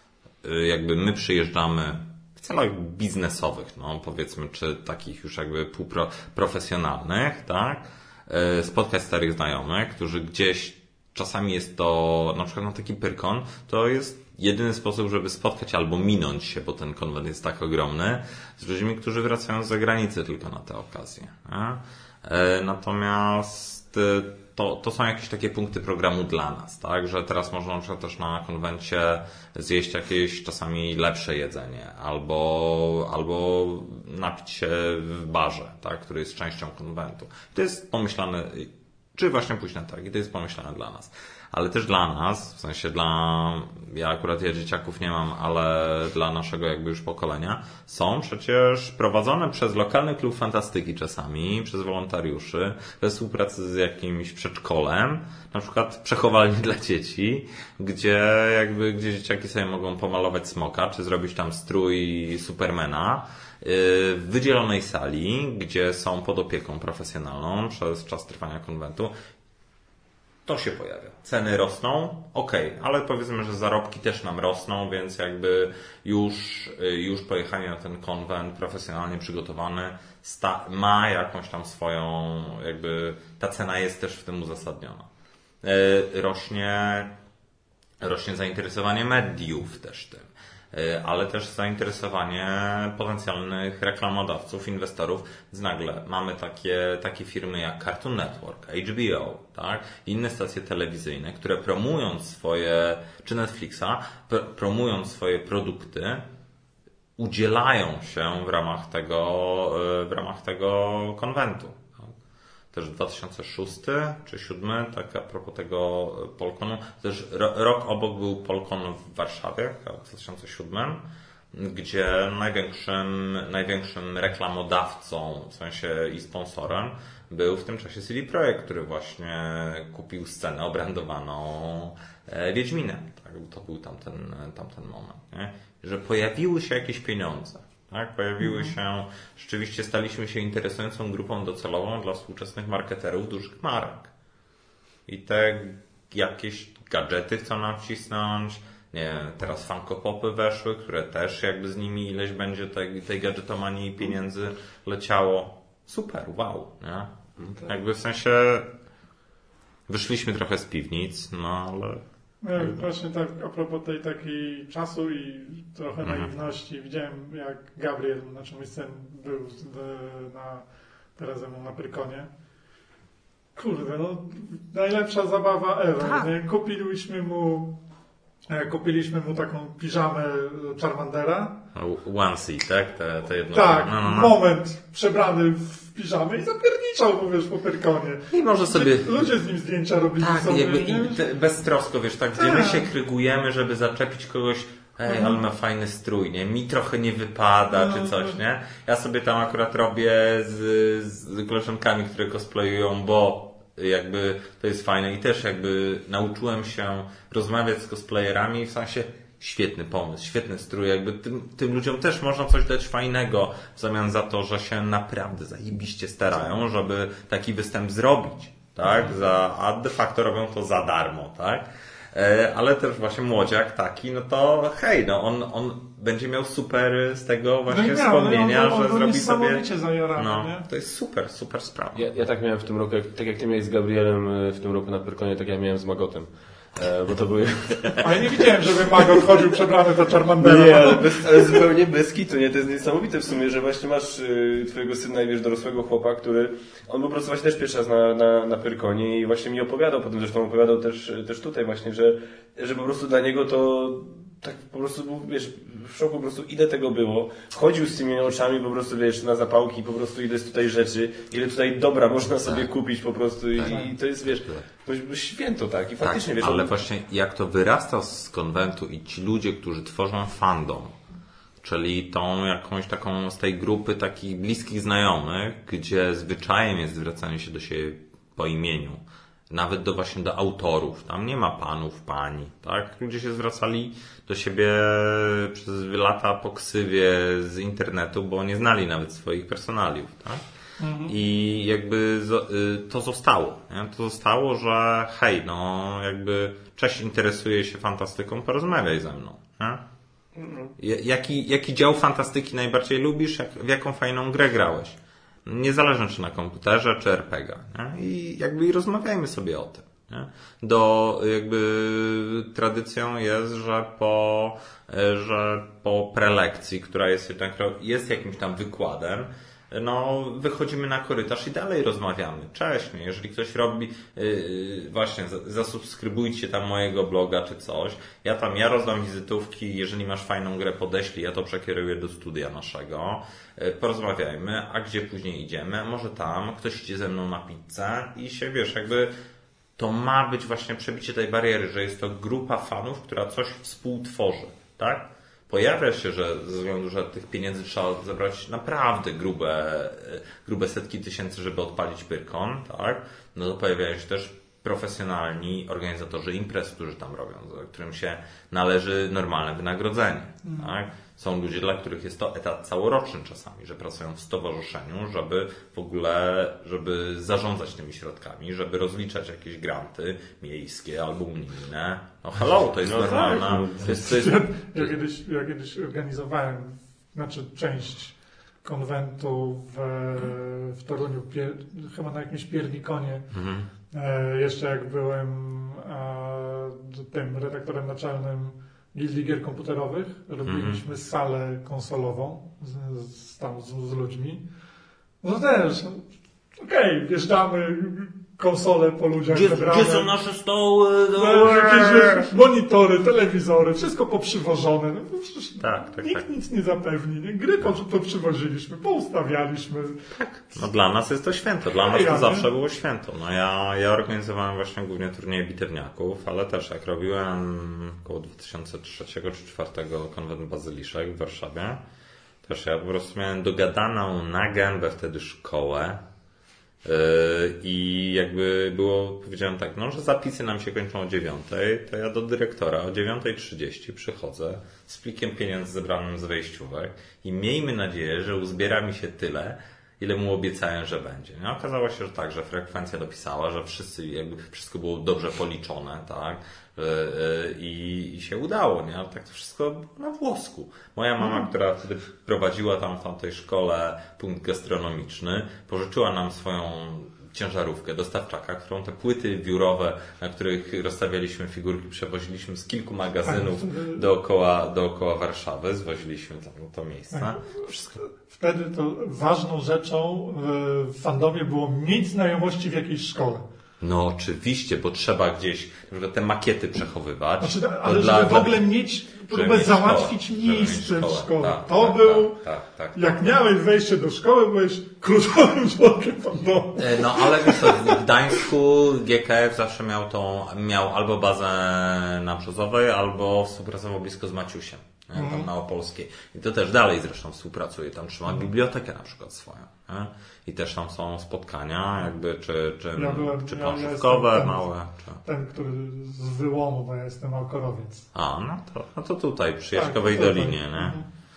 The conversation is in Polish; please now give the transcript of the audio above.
jakby my przyjeżdżamy w celach biznesowych, no powiedzmy, czy takich już jakby półprofesjonalnych, tak? Y, Spotkać starych znajomych, którzy gdzieś czasami jest to, na przykład na taki pyrkon, to jest jedyny sposób, żeby spotkać albo minąć się, bo ten konwent jest tak ogromny, z ludźmi, którzy wracają z zagranicy tylko na te okazje. Nie? E, Natomiast to, to są jakieś takie punkty programu dla nas, tak? Że teraz można na przykład też na konwencie zjeść jakieś czasami lepsze jedzenie, albo, albo napić się w barze, tak? Który jest częścią konwentu. To jest pomyślane, czy właśnie pójść na targi, to jest pomyślane dla nas. Ale też dla nas, w sensie dla, ja akurat ja dzieciaków nie mam, ale dla naszego jakby już pokolenia, są przecież prowadzone przez lokalny klub fantastyki czasami, przez wolontariuszy, we współpracy z jakimś przedszkolem, na przykład przechowalnie dla dzieci, gdzie jakby, gdzie dzieciaki sobie mogą pomalować smoka, czy zrobić tam strój Supermana, w wydzielonej sali, gdzie są pod opieką profesjonalną przez czas trwania konwentu to się pojawia. Ceny rosną, okej, ale powiedzmy, że zarobki też nam rosną, więc jakby już, y, już pojechanie na ten konwent profesjonalnie przygotowany sta- ma jakąś tam swoją, jakby ta cena jest też w tym uzasadniona. Y, Rośnie, rośnie zainteresowanie mediów też tym, Y, ale też zainteresowanie potencjalnych reklamodawców, inwestorów. Więc nagle mamy takie, takie firmy jak Cartoon Network, HBO, tak? inne stacje telewizyjne, które promując swoje, czy Netflixa, pr- promując swoje produkty, udzielają się w ramach tego, y, w ramach tego konwentu. Też 2006 czy 2007, tak a propos tego Polkonu, też ro, rok obok był Polkon w Warszawie, w 2007, gdzie największym, największym reklamodawcą, w sensie i sponsorem, był w tym czasie CD Projekt, który właśnie kupił scenę obrandowaną e, Wiedźminem. Tak? To był tamten, tamten moment. Nie? Że pojawiły się jakieś pieniądze. Tak? Pojawiły się, rzeczywiście staliśmy się interesującą grupą docelową dla współczesnych marketerów dużych marek. I te jakieś gadżety chcą nam wcisnąć. Nie teraz funkopopy weszły, które też jakby z nimi ileś będzie tej, tej gadżetomanii i pieniędzy leciało. Super, wow, nie? Jakby w sensie wyszliśmy trochę z piwnic, no ale No, właśnie tak a propos tej takiej czasu i trochę Mhm. naiwności. Widziałem jak Gabriel, znaczy mój syn był d- na, teraz ze mną na Prykonie. Kurde, no najlepsza zabawa ever. Tak. Nie? Kupiliśmy mu E, Kupiliśmy mu taką piżamę Charmandera. Onesie, tak? Te, te jedno. Tak, no, no, no. moment przebrany w piżamę i zapierniczał mu, wiesz, po Pyrkonie. I może sobie... Ludzie z nim zdjęcia robili Tak, sobie, jakby i te, beztrosko, wiesz, tak, gdzie my Tak. się krygujemy, żeby zaczepić kogoś, ej, Mhm. ale ma fajny strój, nie? Mi trochę nie wypada, czy coś, nie? Ja sobie tam akurat robię z, z koleżankami, które cosplayują, bo jakby to jest fajne i też jakby nauczyłem się rozmawiać z cosplayerami w sensie świetny pomysł, świetny strój, jakby tym, tym ludziom też można coś dać fajnego w zamian za to, że się naprawdę zajebiście starają, żeby taki występ zrobić, tak? Za, a de facto robią to za darmo, tak? E, Ale też właśnie młodziak taki, no to hej, no on, on będzie miał super z tego właśnie No i miał, wspomnienia, no, on- on że zrobi sobie... No, nie? to jest super, super sprawa. Ja, ja tak miałem w tym roku, tak jak ty miałeś z Gabrielem e, w tym roku na Pyrkonie, tak ja miałem z Magotem. E, bo to były... A ja nie widziałem, żeby Magot chodził przebrany za Charmandera. Nie, ale, bez, ale zupełnie bez kitu, nie? To jest niesamowite w sumie, że właśnie masz y, twojego syna i wiesz, dorosłego chłopa, który, on po prostu właśnie też pierwszy raz na, na, na Pyrkonie i właśnie mi opowiadał, potem zresztą opowiadał też, też tutaj właśnie, że, że po prostu dla niego to tak po prostu był, wiesz, w szoku po prostu ile tego było. Chodził z tymi oczami po prostu, wiesz, na zapałki, po prostu ile jest tutaj rzeczy, ile tutaj dobra można sobie kupić po prostu i, i to jest, wiesz, to jest święto tak i faktycznie, tak, wiesz, ale on- właśnie jak to wyrasta z konwentu i ci ludzie, którzy tworzą fandom, czyli tą jakąś taką z tej grupy takich bliskich znajomych, gdzie zwyczajem jest zwracanie się do siebie po imieniu, nawet do właśnie do autorów, tam nie ma panów, pani, tak? Ludzie się zwracali do siebie przez lata po ksywie z internetu, bo nie znali nawet swoich personaliów, tak? I jakby y, to zostało. Nie? To zostało, że hej, no jakby cześć, interesuje się fantastyką, porozmawiaj ze mną. Nie? Ja- Jaki, jaki dział fantastyki najbardziej lubisz? Jak, w jaką fajną grę grałeś? Niezależnie czy na komputerze, czy RPG. Nie? I jakby i rozmawiajmy sobie o tym. Nie? Do jakby tradycją jest, że po, że po prelekcji, która jest jednak jest jakimś tam wykładem, no, wychodzimy na korytarz i dalej rozmawiamy. Cześć, jeżeli ktoś robi, yy, właśnie, za- zasubskrybujcie tam mojego bloga czy coś. Ja tam, ja rozdam wizytówki, jeżeli masz fajną grę, podeślij, ja to przekieruję do studia naszego. Yy, porozmawiajmy, a gdzie później idziemy? Może tam, ktoś idzie ze mną na pizzę i się, wiesz, jakby to ma być właśnie przebicie tej bariery, że jest to grupa fanów, która coś współtworzy, tak? Pojawia się, że ze względu, że tych pieniędzy trzeba zebrać naprawdę grube, e, grube setki tysięcy, żeby odpalić Pyrkon, tak? No to pojawiają się też profesjonalni organizatorzy imprez, którzy tam robią, za którym się należy normalne wynagrodzenie, tak? Są ludzie, dla których jest to etat całoroczny czasami, że pracują w stowarzyszeniu, żeby w ogóle, żeby zarządzać tymi środkami, żeby rozliczać jakieś granty miejskie albo unijne. No hello, to jest No tak, normalna, no. to jest, to jest, Ja kiedyś, ja kiedyś organizowałem, znaczy część konwentu w, w Toruniu, pier, chyba na jakimś piernikonie. Mhm. E, jeszcze jak byłem e, tym redaktorem naczelnym Gildii Gier Komputerowych, robiliśmy Mhm. salę konsolową z, z, tam z, z ludźmi. No też, okej, wjeżdżamy, konsole po ludziach Gdzie, zebrane. gdzie są nasze stoły? No, No, jakieś wiesz, monitory, telewizory, wszystko poprzywożone. No, Tak, tak, nikt tak. nic nie zapewni. Nie? Gry po, poprzywoziliśmy, poustawialiśmy. No dla nas jest to święto, dla nas Ja, to nie? zawsze było święto. No ja, ja organizowałem właśnie głównie turnieje bitewniaków, ale też jak robiłem około 2003 czy 2004 konwent Bazyliszek w Warszawie, też ja po prostu miałem dogadaną na gębę wtedy szkołę i jakby było, powiedziałem tak, no że zapisy nam się kończą o 9, to ja do dyrektora o 9.30 przychodzę z plikiem pieniędzy zebranym z wejściówek i miejmy nadzieję, że uzbiera mi się tyle, ile mu obiecałem, że będzie. No, okazało się, że tak, że frekwencja dopisała, że wszyscy, jakby wszystko było dobrze policzone, tak, Yy, yy, i, i się udało, nie? Ale tak to wszystko było na włosku. Moja mama, która wtedy prowadziła tam w tamtej szkole punkt gastronomiczny, pożyczyła nam swoją ciężarówkę, dostawczaka, którą te płyty biurowe, na których rozstawialiśmy figurki, przewoziliśmy z kilku magazynów Tak. dookoła, dookoła Warszawy, zwoziliśmy tam to miejsce. Tak. Wszystko Wtedy to ważną rzeczą w fandomie było mieć znajomości w jakiejś szkole. No oczywiście, bo trzeba gdzieś na te makiety przechowywać. Znaczy, ale dla- żeby w ogóle mieć, żeby próbę załatwić szkołę, miejsce w szkole. Tak, to tak, był, tak, tak, tak, jak tak. miałeś wejście do szkoły, byłeś kluczowym członkiem fandomu. E, No ale wiesz co, w Gdańsku GKF zawsze miał tą, miał albo bazę na Brzozowej, albo współpracował blisko z Maciusiem? Mhm. tam na Opolskiej. I to też dalej zresztą współpracuje, tam trzyma Mhm. bibliotekę na przykład swoją. Nie? I też tam są spotkania, jakby, czy, czy, Ja byłem- czy ja- ja planszówkowe, jestem ten- małe, czy... Ten, który z wyłomu, bo ja jestem alkorowiec. A, no to, no to tutaj, przy Jaśkowej Tak, tutaj. Dolinie, nie? Mhm.